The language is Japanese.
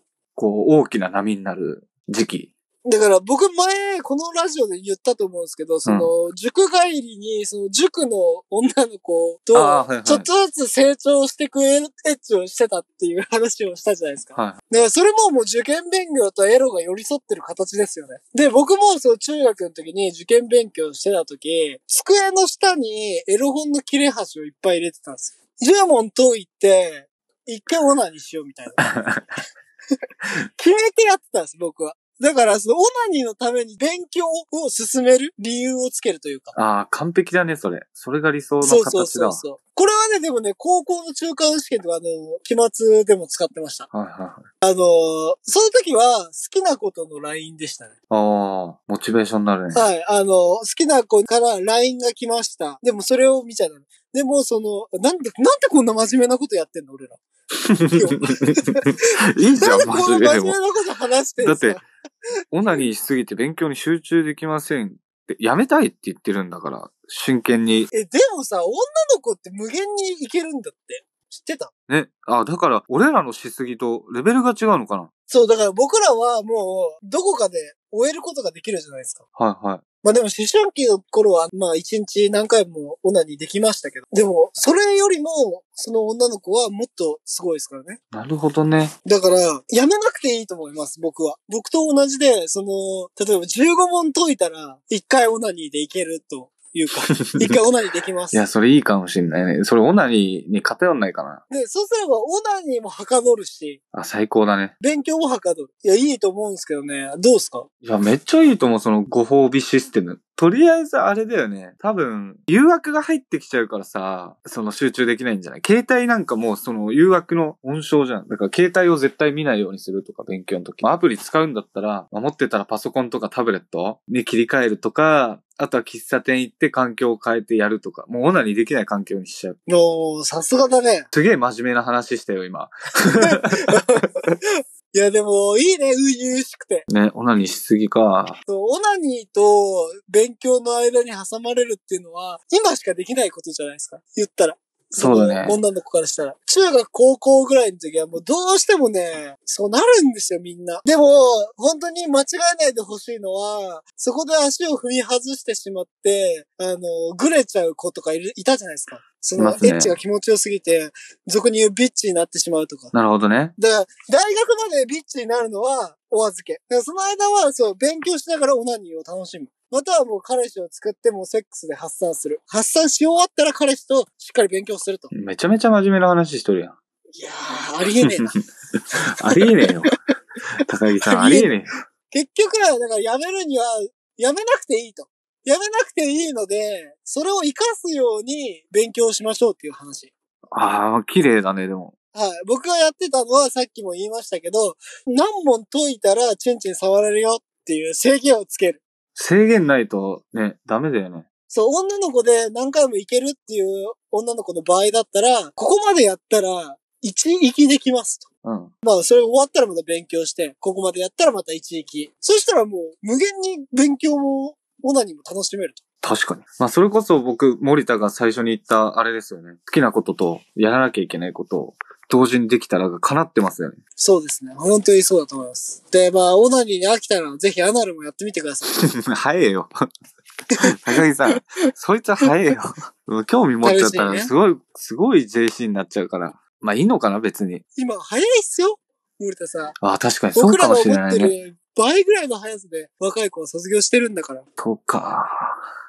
こう、大きな波になる時期。だから僕前、このラジオで言ったと思うんですけど、その、塾帰りに、その塾の女の子あとーはいは、いちょっとずつ成長してくエッチをしてたっていう話をしたじゃないですか。はで、それももう受験勉強とエロが寄り添ってる形ですよね。で、僕もその中学の時に受験勉強してた時、机の下にエロ本の切れ端をいっぱい入れてたんですよ。10問解いて、一回オナにしようみたいな。 決めてやってたんです、僕は。だから、その、オナニーのために勉強を進める理由をつけるというか。ああ、完璧だね、それ。それが理想のそう形だ。そうそうそう。これはね、でもね、高校の中間試験とか、あの、期末でも使ってました。はいはいはい。あのー、その時は、好きなことの LINE でしたね。ああ、モチベーションになるね。 はい、あのー、好きな子から LINE が来ました。でも、それを見ちゃうの。でも、その、なんで、なんでこんな真面目なことやってんの、俺ら。いいじなゃんん、でマこジんなで。真面目もなこと話してんだのって、オナニーしすぎて勉強に集中できませんって、やめたいって言ってるんだから、真剣に。え、でもさ、女の子って無限にいけるんだって。知ってたね。あ、だから、俺らのしすぎとレベルが違うのかなそう、だから僕らはもう、どこかで終えることができるじゃないですか。はいはい。まあでも思春期の頃は、まあ一日何回もオナにできましたけど、でも、それよりも、その女の子はもっとすごいですからね。なるほ どね。だから、やめなくていいと思います、僕は。僕と同じで、その、例えば15問解いたら、1回オナにでいけるという か、1回オナにできまいす。や、それいいかもしんないね。それオナニーに偏んないかな。で、そうすればオナにもはかどるし、あ、最高だね。勉強もはかどる。いや、いいと思うんですけどね。どうですかいや、めっちゃいいと思う、そのご褒美システム。とりあえずあれだよね。多分、誘惑が入ってきちゃうからさ、その集中できないんじゃない携帯なんかもうその誘惑の温床じゃん。だから携帯を絶対見ないようにするとか、勉強の時。まあアプリ使うんだったら、まあ持ってたらパソコンとかタブレットに切り替えるとか、あとは喫茶店行って環境を変えてやるとか、もうオナにできない環境にしちゃう。おー、さすがだね。すげえ真面目な話したよ、今。いや、でも、いいね、初々しくて。ね、オナにしすぎか。そうオナニーと勉強の間に挟まれるっていうのは、今しかできないことじゃないですか。言ったら。そうだねの女の子からしたら。中学、高校ぐらいの時はもうどうしてもね、そうなるんですよ、みんな。でも、本当に間違えないでほしいのは、そこで足を踏み外してしまって、あの、ぐれちゃう子とかいるいたじゃないですか。そいの、ますねエッチが気持ちよすぎて、俗に言うビッチになってしまうとか。なるほどね。だから、大学までビッチになるのはお預け。だからその間は、そう、勉強しながらオナニーを楽しむ。またはもう彼氏を作ってもうセックスで発散する。発散し終わったら彼氏としっかり勉強すると。めちゃめちゃ真面目な話しとるやん。いやー、ありえねえな。ありえね えよ。高木さん、ありえね結局は、だからやめるには、やめなくていいと。やめなくていいので、それを活かすように勉強しましょうっていう話。え。ああ、綺麗だね、でも。はい。僕がやってたのはさっきも言いましたけど、何問解いたらチンチン触られるよっていう制限をつける。制限ないとね、ダメだよね。そう、女の子で何回もいけるっていう女の子の場合だったら、ここまでやったら、一息できますと。うん。まあ、それ終わったらまた勉強して、ここまでやったらまた一息。そしたらもう、無限に勉強も、オナニーも楽しめると。確かに。まあ、それこそ僕、森田が最初に言った、あれですよね。好きなことと、やらなきゃいけないことを、同時にできたらが叶ってますよね。 そうですね。本当にそうだと思います。で、まあ、オナニーに飽きたら、ぜひアナルもやってみてください。早え よ。高木さん、そいつは早えよ。もう興味持っちゃった楽しいねら、すごい、すごい JC になっちゃうから。まあ、いいのかな、別に。今、早いっすよ森田さん。ああ、確かに、そう僕からもがしれ思なっいてね。る倍ぐらいの速さで若い子は卒業してるんだから。そうか。